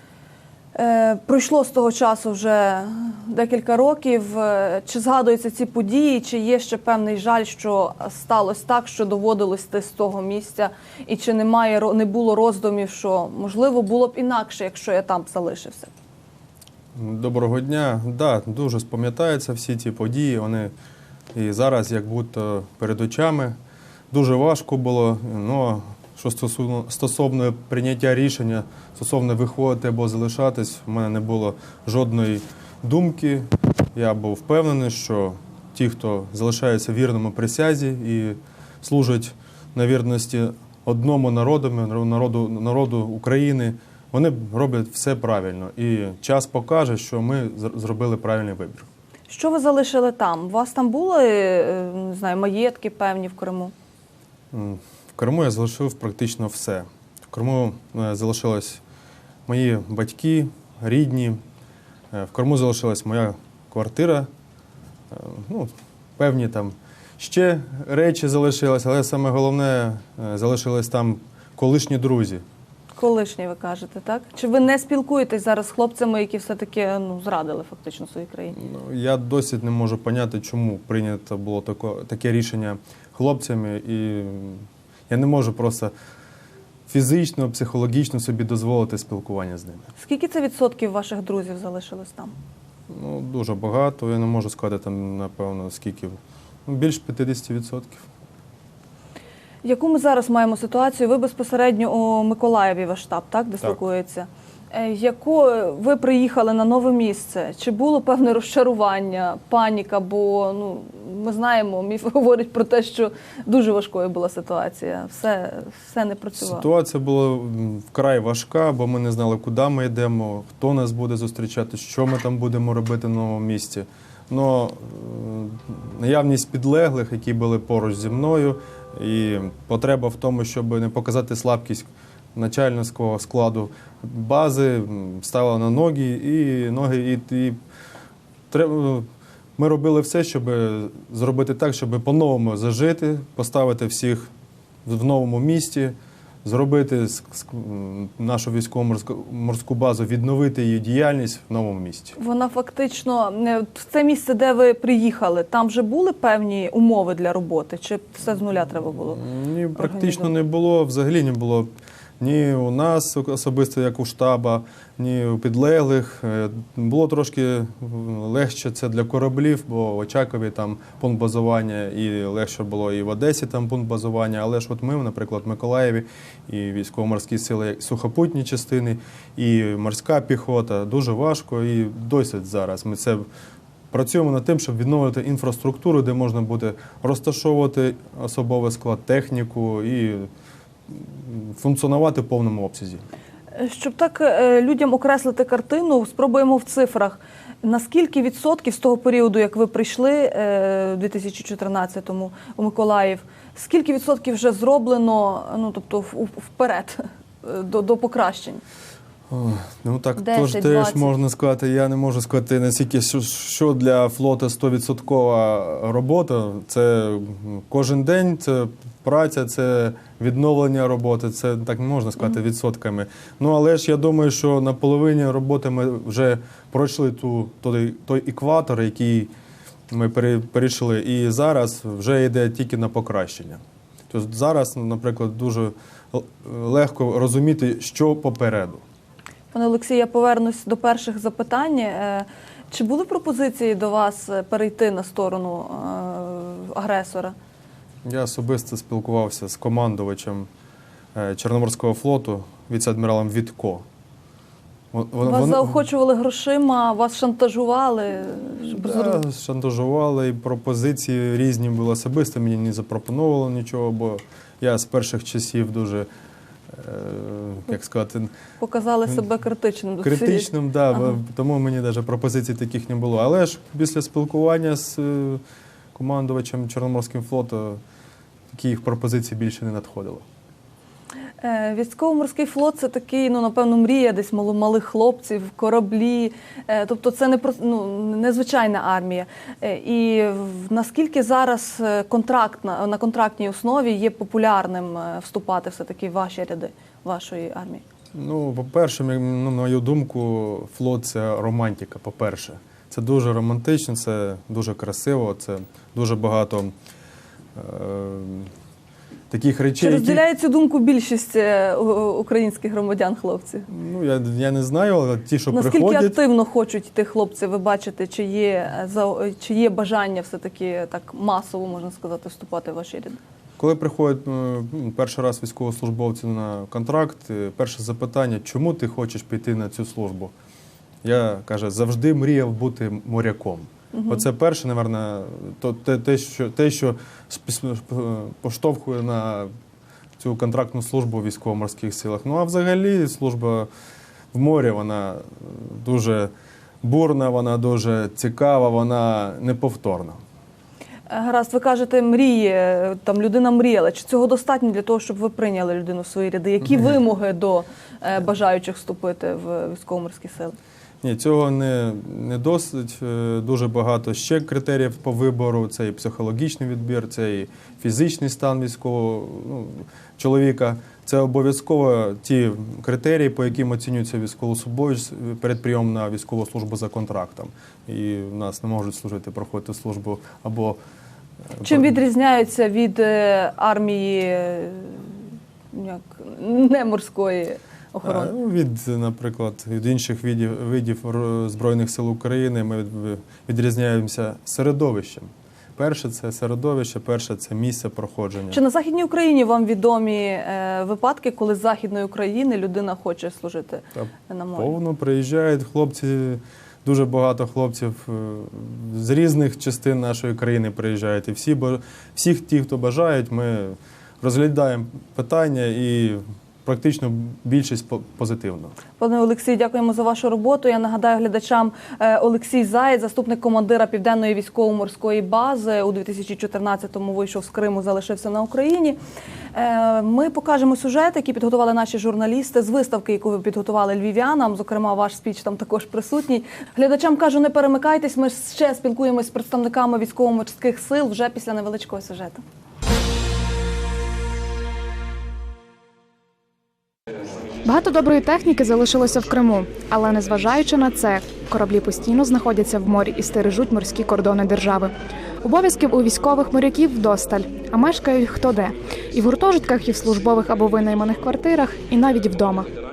Е, Пройшло з того часу вже декілька років. Е, Чи згадуються ці події, чи є ще певний жаль, що сталося так, що доводилось йти з того місця, і чи немає не було роздумів, що можливо було б інакше, якщо я там залишився? Доброго дня. Да, дуже спам'ятаються всі ці події. Вони і зараз як будто перед очами. Дуже важко було. Ну, що стосовно, стосовно прийняття рішення, стосовно виходити або залишатись, в мене не було жодної думки. Я був впевнений, що ті, хто залишається вірному присязі і служать на вірності одному народу, народу, народу України, вони роблять все правильно. І час покаже, що ми зробили правильний вибір. Що ви залишили там? У вас там були е, не знаю, маєтки певні в Криму? Криму я залишив практично все. В Криму е, залишились мої батьки, рідні. Е, В Криму залишилась моя квартира. Е, Ну, певні там ще речі залишились, але саме головне залишились там колишні друзі. Колишні, ви кажете, так? Чи ви не спілкуєтесь зараз з хлопцями, які все-таки ну, зрадили фактично своїй країні? Ну, Я досі не можу поняти, чому прийнято було тако, таке рішення хлопцями. І я не можу просто фізично, психологічно собі дозволити спілкування з ними. Скільки це відсотків ваших друзів залишилось там? Ну, дуже багато. Я не можу сказати там, напевно, скільки. Ну, більш 50%. Яку ми зараз маємо ситуацію? Ви безпосередньо у Миколаєві ваш штаб, так, дислокується? Е, Яко ви приїхали на нове місце? Чи було певне розчарування, паніка? Бо ну ми знаємо, міф говорить про те, що дуже важкою була ситуація. Все, все не працювало. Ситуація була вкрай важка, бо ми не знали, куди ми йдемо, хто нас буде зустрічати, що ми там будемо робити на новому місці. Но наявність підлеглих, які були поруч зі мною, і потреба в тому, щоб не показати слабкість начальницького складу бази, м, стала на ноги, і ноги і, і треба. Ми робили все, щоб зробити так, щоб по-новому зажити, поставити всіх в новому місті, зробити нашу військово-морську морську базу, відновити її діяльність в новому місті. Вона фактично е, це місце, де ви приїхали, там вже були певні умови для роботи, чи все з нуля треба було? Ні, практично не було, взагалі не було ні у нас особисто, як у штаба, ні у підлеглих. Е, Було трошки легше це для кораблів, бо в Очакові там пункт базування, і легше було і в Одесі там пункт базування. Але ж от ми, наприклад, в Миколаєві, і військово-морські сили, сухопутні частини, і морська піхота дуже важко і досить зараз. Ми це Працюємо над тим, щоб відновити інфраструктуру, де можна буде розташовувати особовий склад, техніку і функціонувати в повному обсязі. Е, Щоб так е, людям окреслити картину, спробуємо в цифрах. Наскільки відсотків з того періоду, як ви прийшли у 2014-му у Миколаїв, скільки відсотків вже зроблено, ну тобто вперед е, до, до покращень? Ну так 10, тож теж можна сказати. Я не можу сказати наскільки що, для флоту 100% робота. Це кожен день, це праця, це відновлення роботи. Це так не можна сказати відсотками. Ну але ж я думаю, що на половині роботи ми вже пройшли ту той, той екватор, який ми перейшли, і зараз вже йде тільки на покращення. Тобто зараз, наприклад, дуже легко розуміти, що попереду. Пане Олексій, я повернусь до перших запитань. Е, Чи були пропозиції до вас е, перейти на сторону е, агресора? Я особисто спілкувався з командувачем Чорноморського флоту, віце-адміралом Вітко. Вас вони- заохочували грошима, вас шантажували? Щоб? Да, шантажували, і пропозиції різні були особисто. Мені не запропонувало нічого, бо я з перших часів дуже як сказати, Показали себе критичним до критичним, да, Ага. тому мені навіть пропозицій таких не було. Але ж після спілкування з е, командувачем Чорноморським флоту таких пропозицій більше не надходило. Е, Військово-морський флот це такий, ну напевно, мрія десь мало- малих хлопців, кораблі. Е, Тобто це не ну, незвичайна армія. Е, І наскільки зараз контрактна на контрактній основі є популярним вступати все таки в ваші ряди вашої армії? Ну, по-перше, ну, на мою думку, флот це романтика, по-перше. Це дуже романтично, це дуже красиво, це дуже багато е, таких речей. Чи розділяє цю думку більшість е, українських громадян, хлопці? Ну, я, я не знаю, але ті, що Наскільки приходять. активно хочуть йти хлопці, ви бачите, чи є е, за чи є бажання все таки так масово можна сказати вступати в ваші ряди? Коли приходять е, ну, перший раз військовослужбовці на контракт, перше запитання, чому ти хочеш піти на цю службу? Я каже, завжди мріяв бути моряком. Оце перше, напевно, то те, те, що те, що поштовхує на цю контрактну службу в військово-морських силах. Ну а взагалі служба в морі, вона е, дуже бурна, вона дуже цікава, вона неповторна. Е, Гаразд, ви кажете, мріє, там людина мріяла. Чи цього достатньо для того, щоб ви прийняли людину в свої ряди? Які вимоги до е, бажаючих вступити в військово-морські сили? Ні, цього не, не досить. Е, Дуже багато ще критеріїв по вибору. Це і психологічний відбір, це і фізичний стан військового ну, чоловіка. Це обов'язково ті критерії, по яким оцінюється військовослужбовець перед прийомом на військову службу за контрактом. І в нас не можуть служити, проходити службу або е, Чим відрізняються від е, армії як, не морської охорони? Ну, Від, наприклад, від інших видів, видів Збройних сил України ми відрізняємося середовищем. Перше це середовище, перше це місце проходження. Чи на західній Україні вам відомі е, випадки, коли з західної України людина хоче служити Та на морі? повно приїжджають хлопці, дуже багато хлопців е, з різних частин нашої країни приїжджають. І всі, всіх ті, хто бажають, ми розглядаємо питання і практично більшість по- позитивно. Пане Олексій, дякуємо за вашу роботу. Я нагадаю глядачам е, Олексій Заєць, заступник командира південної військово-морської бази. У 2014-му вийшов з Криму, залишився на Україні. Е, Ми покажемо сюжет, який підготували наші журналісти з виставки, яку ви підготували львів'янам. Зокрема, ваш спіч там також присутній. Глядачам кажу, не перемикайтесь. Ми ще спілкуємось з представниками військово-морських сил вже після невеличкого сюжету. Багато доброї техніки залишилося в Криму, але незважаючи на це, кораблі постійно знаходяться в морі і стережуть морські кордони держави. Обов'язків у військових моряків вдосталь, а мешкають хто де і в гуртожитках, і в службових або винайманих квартирах, і навіть вдома.